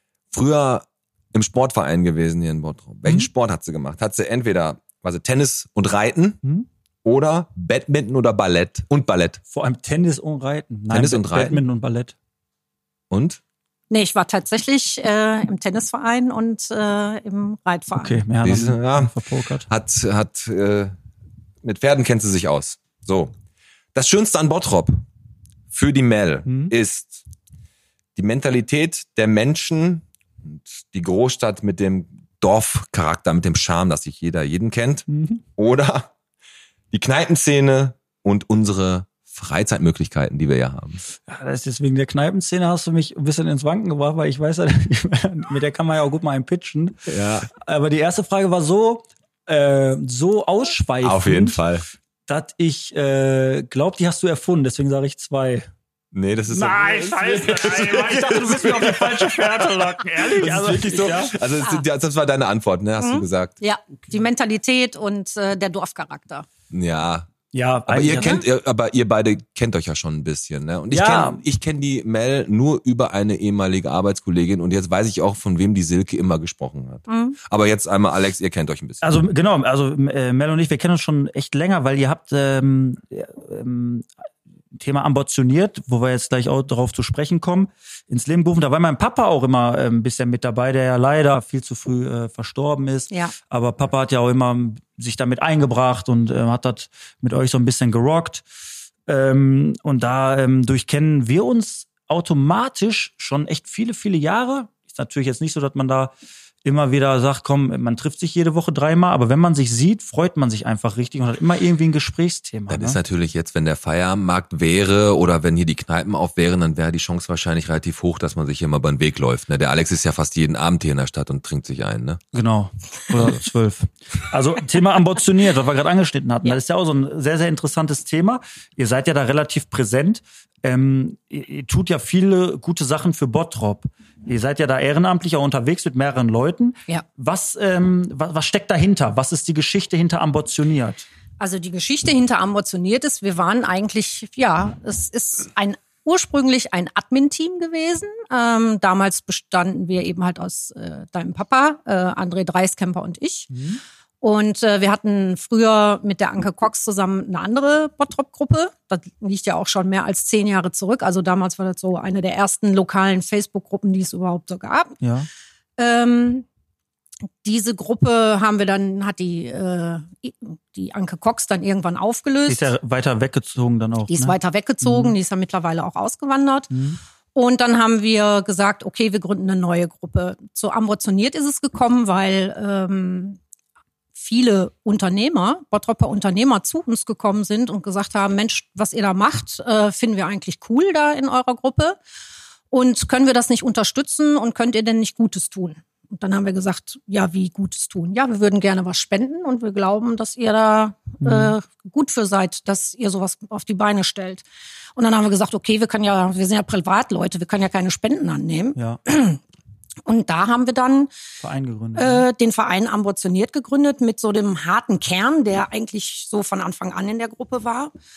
Früher im Sportverein gewesen hier in Bottrop. Welchen Mhm. Sport hat sie gemacht? Hat sie entweder also Tennis und Reiten Mhm. Oder Badminton oder Ballett und Ballett Vor allem Tennis und Reiten. Nein, Tennis und Reiten? Badminton und Ballett. und Nee, ich war tatsächlich äh, im Tennisverein und äh, im Reitverein. Okay, mehr Diese- haben ja. verpokert. hat hat äh, mit Pferden kennt sie sich aus. So. Das Schönste an Bottrop für die Mel Mhm. ist die Mentalität der Menschen und die Großstadt mit dem Dorfcharakter, mit dem Charme, dass sich jeder jeden kennt. Mhm. Oder die Kneipenszene und unsere Freizeitmöglichkeiten, die wir ja haben. Ja, das ist deswegen der Kneipenszene hast du mich ein bisschen ins Wanken gebracht, weil ich weiß ja, mit der kann man ja auch gut mal einen pitchen. Ja, Aber die erste Frage war so, äh, so ausschweifend, auf jeden Fall. dass ich äh, glaube, die hast du erfunden. Deswegen sage ich zwei. Nee, das ist Nein, scheiße. Nein, ich dachte, du willst mir auf die falsche Fährte locken. Ehrlich? Das ist wirklich so. Ja. Also das, das war deine Antwort, ne? Hast Mhm. du gesagt? Ja, die Mentalität und äh, der Dorfcharakter. Ja. Ja, Aber ihr ne? kennt, ihr, aber ihr beide kennt euch ja schon ein bisschen, ne? Und ich Ja. kenn ich kenn die Mel nur über eine ehemalige Arbeitskollegin und jetzt weiß ich auch, von wem die Silke immer gesprochen hat. Mhm. Aber jetzt einmal, Alex, ihr kennt euch ein bisschen. Also genau, also äh, Mel und ich, wir kennen uns schon echt länger, weil ihr habt ähm, ja, ähm, Thema ambitioniert, wo wir jetzt gleich auch darauf zu sprechen kommen, ins Leben gerufen. Da war mein Papa auch immer äh, ein bisschen mit dabei, der ja leider viel zu früh äh, verstorben ist. Ja. Aber Papa hat ja auch immer sich damit eingebracht und äh, hat das mit euch so ein bisschen gerockt. Ähm, und da ähm, durchkennen wir uns automatisch schon echt viele, viele Jahre. Ist natürlich jetzt nicht so, dass man da immer wieder sagt, komm, man trifft sich jede Woche dreimal, aber wenn man sich sieht, freut man sich einfach richtig und hat immer irgendwie ein Gesprächsthema. Das ne? ist natürlich jetzt, wenn der Feierabendmarkt wäre oder wenn hier die Kneipen auf wären, dann wäre die Chance wahrscheinlich relativ hoch, dass man sich hier mal über den Weg läuft. Ne? Der Alex ist ja fast jeden Abend hier in der Stadt und trinkt sich ein. Ne? Genau. Oder zwölf. Also Thema ambitioniert, was wir gerade angeschnitten hatten. Ja. Das ist ja auch so ein sehr, sehr interessantes Thema. Ihr seid ja da relativ präsent. Ähm, ihr, tut ja viele gute Sachen für Bottrop. Ihr seid ja da ehrenamtlich auch unterwegs mit mehreren Leuten. Ja. Was, ähm, was, was steckt dahinter? Was ist die Geschichte hinter ambitioniert? Also die Geschichte hinter ambitioniert ist, wir waren eigentlich, ja, es ist ein ursprünglich ein Admin-Team gewesen. Ähm, damals bestanden wir eben halt aus äh, deinem Papa, äh, André Dreiskemper und ich. Und äh, wir hatten früher mit der Anke Cox zusammen eine andere Bottrop-Gruppe. Das liegt ja auch schon mehr als zehn Jahre zurück. Also damals war das so eine der ersten lokalen Facebook-Gruppen, die es überhaupt so gab. Ja. Ähm, diese Gruppe haben wir dann, hat die, äh, die Anke Cox dann irgendwann Die aufgelöst. ist ja weiter weggezogen dann auch. Die ist ne? weiter weggezogen, die ist ja mittlerweile auch ausgewandert. Und dann haben wir gesagt, okay, wir gründen eine neue Gruppe. So ambitioniert ist es gekommen, weil ähm, viele Unternehmer, Bottropper Unternehmer zu uns gekommen sind und gesagt haben, Mensch, was ihr da macht, äh, finden wir eigentlich cool da in eurer Gruppe. Und können wir das nicht unterstützen und könnt ihr denn nicht Gutes tun? Und dann haben wir gesagt, ja, wie Gutes tun? Ja, wir würden gerne was spenden und wir glauben, dass ihr da äh, gut für seid, dass ihr sowas auf die Beine stellt. Und dann haben wir gesagt, okay, wir können ja, wir sind ja Privatleute, wir können ja keine Spenden annehmen. Ja, Und da haben wir dann Verein gegründet. äh, den Verein ambitioniert gegründet mit so dem harten Kern, der eigentlich so von Anfang an in der Gruppe war.